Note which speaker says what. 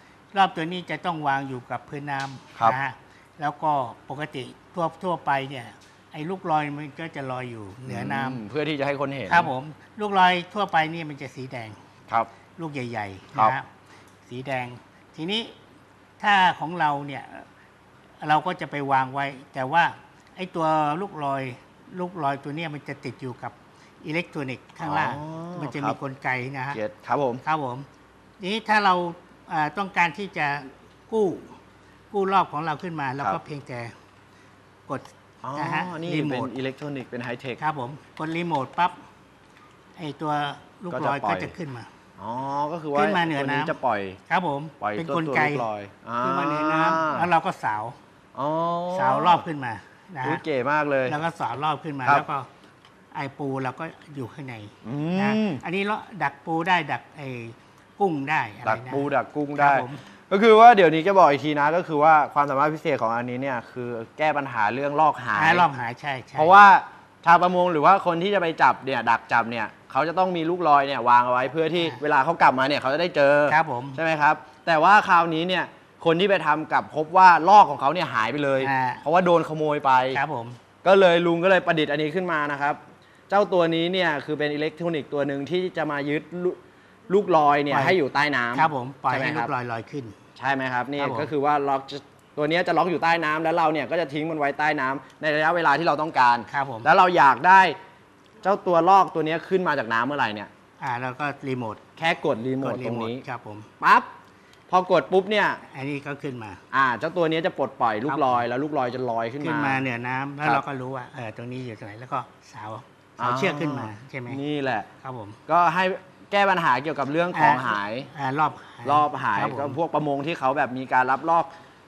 Speaker 1: รอบตัวนี้จะต้องวางอยู่กับพื้นน้
Speaker 2: ครับำ
Speaker 1: นะฮะแล้วก็ปกติทั่วทั่วไปเนี่ย ไอ้ลูกลอยมันก็จะลอยอยู่เหนือน้ำ
Speaker 2: มเพื่อที่จะให้คนเห็น
Speaker 1: ครับผม ลูกลอยทั่วไปนี่มันจะสีแดง
Speaker 2: ครับ
Speaker 1: ลูกใหญ่ๆ
Speaker 2: ครับ
Speaker 1: นะฮะสีแดง ทีนี้ถ้าของเราเนี่ยเราก็จะไปวางไว้ แต่ว่าไอ้ตัวลูกลอยลูกลอยตัวเนี้ยมันจะติดอยู่กับอิเล็กทรอนิกส์ข้างล่าง
Speaker 2: อ๋อ
Speaker 1: มันจะ
Speaker 2: ครั
Speaker 1: มี
Speaker 2: บ
Speaker 1: กลไกนะฮะ
Speaker 2: เก็ตครับผม
Speaker 1: ครับผมทีนี้ถ้าเราอ่าต้องการที่จะกู้กู้รอบของเราขึ้นมา เราก็เพียงแต่กด
Speaker 2: อ๋อ
Speaker 1: นะฮะ
Speaker 2: นี่
Speaker 1: รีโม
Speaker 2: เป็น
Speaker 1: ท
Speaker 2: อิเล็กทรอนิกส์เป็นไฮเทค
Speaker 1: ครับผมกดรีโมทปั๊บไอ้ตัวลูกลอย
Speaker 2: ก็จะปล่
Speaker 1: ก็
Speaker 2: อย
Speaker 1: จะขึ้นมา
Speaker 2: อ๋อ ก็คือว่า
Speaker 1: ขึ้นมาเหนือ
Speaker 2: ตัวนี้
Speaker 1: น้ำ
Speaker 2: จะปล่อย
Speaker 1: ครับผม
Speaker 2: ปล่อย
Speaker 1: เป็น
Speaker 2: ตัว
Speaker 1: กล
Speaker 2: ตัว
Speaker 1: ไก
Speaker 2: ลูกลอยอ่า
Speaker 1: ขึ้นมาเหนือน้ำแล้วเราก็สาว
Speaker 2: อ๋อ
Speaker 1: สาวรอบขึ้นมานะ
Speaker 2: อุ๊ย
Speaker 1: ฮะ
Speaker 2: เก๋มากเลย
Speaker 1: แล้วก็สาวรอบขึ้นมา
Speaker 2: ครับ
Speaker 1: แล้วก็ไอปูเราก็อยู่ข้างใน
Speaker 2: อื
Speaker 1: นะ
Speaker 2: ม
Speaker 1: อันนี้เราดักปูได้ดักไอกุ้งได้อะไร
Speaker 2: ดัก
Speaker 1: นะ
Speaker 2: ปูดักกุ้ง
Speaker 1: ครั
Speaker 2: ได้
Speaker 1: บผม
Speaker 2: ก็คือว่าเดี๋ยวนี้จะบอกอีกทีนะก็คือว่าความสามารถพิเศษของอันนี้เนี่ยคือแก้ปัญหาเรื่องลอกหาย
Speaker 1: หารอบหายใช่ใช่
Speaker 2: เพราะว่าชาวประมงหรือว่าคนที่จะไปจับเนี่ยดักจับเนี่ยเขาจะต้องมีลูกลอยเนี่ยวางเอาไว้เพื่อที่เวลาเขากลับมาเนี่ยเขาจะได้เจอ
Speaker 1: ครับผม
Speaker 2: ใช่ไหมครับ แต่ว่าคราวนี้เนี่ยคนที่ไปทำกลับพบว่าลอกของเขาเนี่ยหายไปเลย
Speaker 1: อ่า
Speaker 2: เพราะว่าโดนขโมยไป
Speaker 1: ครับผม
Speaker 2: ก็เลยลุงก็เลยประดิษฐ์อันนี้ขึ้นมานะครับ เจ้าตัวนี้เนี่ยคือเป็นอิเล็กทรอนิกส์ตัวหนึ่งที่จะมายึดลูลูกลอยเนี่ยให้อยู่ใต้น้ำ
Speaker 1: ครับผมปล่อย
Speaker 2: ช่ไม
Speaker 1: ให้
Speaker 2: ค
Speaker 1: ลู
Speaker 2: รับ
Speaker 1: กลอยลอยขึ้น
Speaker 2: ใช่ไหมครับนี่
Speaker 1: ครับผม
Speaker 2: ก็คือว่าล็อกจะตัวเนี้ยจะล็อกอยู่ใต้น้ำแล้วเราเนี่ยก็จะทิ้งมันไว้ใต้น้ำในระยะเวลาที่เราต้องการ
Speaker 1: ครับผม
Speaker 2: แล้วเราอยากได้เจ้าตัวลอกตัวเนี้ยขึ้นมาจากน้ำเมื่อไหร่เนี่ย
Speaker 1: อ่าแล้วก็รีโมท
Speaker 2: แค่กดรีโม
Speaker 1: ก
Speaker 2: ท
Speaker 1: ด
Speaker 2: ต
Speaker 1: รี
Speaker 2: รง
Speaker 1: โมท
Speaker 2: นี้
Speaker 1: ครับผม
Speaker 2: ปั๊บพอกดปุ๊บเนี่ย
Speaker 1: อันนี้ก็ขึ้นมา
Speaker 2: อ่า เจ้าตัวเนี้ยจะปลดปล่อยลู
Speaker 1: ค
Speaker 2: ก
Speaker 1: รับ
Speaker 2: ลอยแล้วลูกลอยจะลอยขึ้น
Speaker 1: ขึ้น
Speaker 2: มา
Speaker 1: มาเหนือน้ำแล้ว
Speaker 2: ครับ
Speaker 1: เราก็รู้ว่าเออตรงนี้อยู่ตรงไหนแล้วก็สาวสาวเชือกขึ้นมาใช่ไหม
Speaker 2: นี่แหละ
Speaker 1: ครับผม
Speaker 2: ก็ให้ แก้ปัญหาเกี่ยวกับเรื่องของหาย
Speaker 1: อ่ารอบหาย
Speaker 2: รอบหาย
Speaker 1: ครับผม
Speaker 2: ก็พวกประมงที่เขาแบบมีการรับลอก